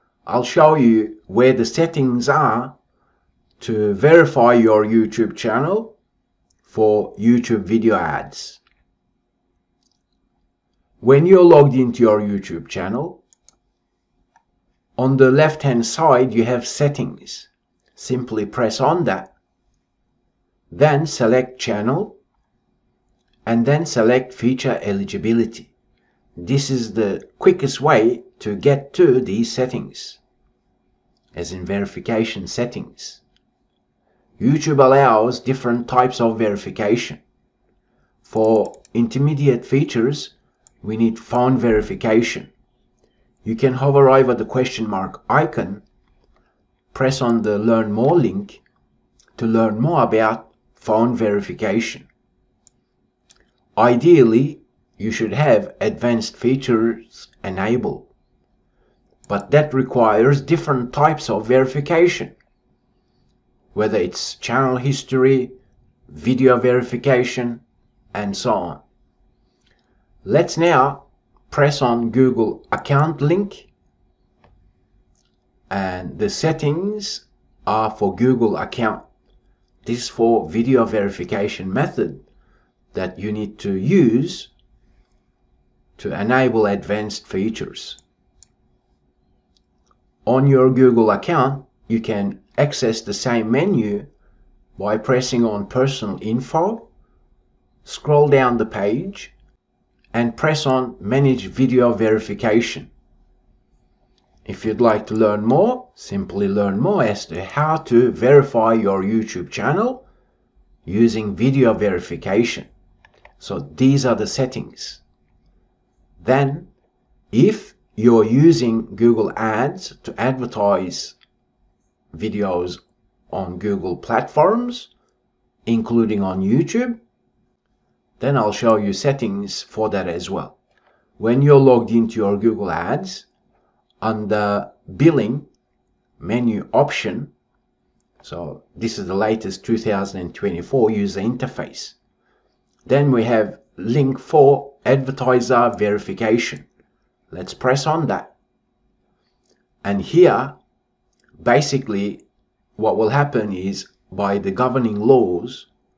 I'll show you where the settings are to verify your YouTube channel for YouTube video ads. When you're logged into your YouTube channel, on the left hand side you have settings. Simply press on that. Then select channel and then select feature eligibility. This is the quickest way to get to these settings, as in verification settings. YouTube allows different types of verification. For intermediate features, we need phone verification. You can hover over the question mark icon, press on the learn more link to learn more about phone verification. Ideally, you should have advanced features enabled, but that requires different types of verification, whether it's channel history, video verification, and so on. Let's now press on Google account link and the settings are for Google account. This is for video verification method that you need to use to enable advanced features. On your Google account, you can access the same menu by pressing on personal info, scroll down the page and press on manage video verification. If you'd like to learn more, simply learn more as to how to verify your YouTube channel using video verification. So these are the settings. Then if you're using Google Ads to advertise videos on Google platforms, including on YouTube, then I'll show you settings for that as well. When you're logged into your Google Ads, under billing menu option, so this is the latest 2024 user interface. Then we have link for advertiser verification. Let's press on that. And here, basically, what will happen is by the governing laws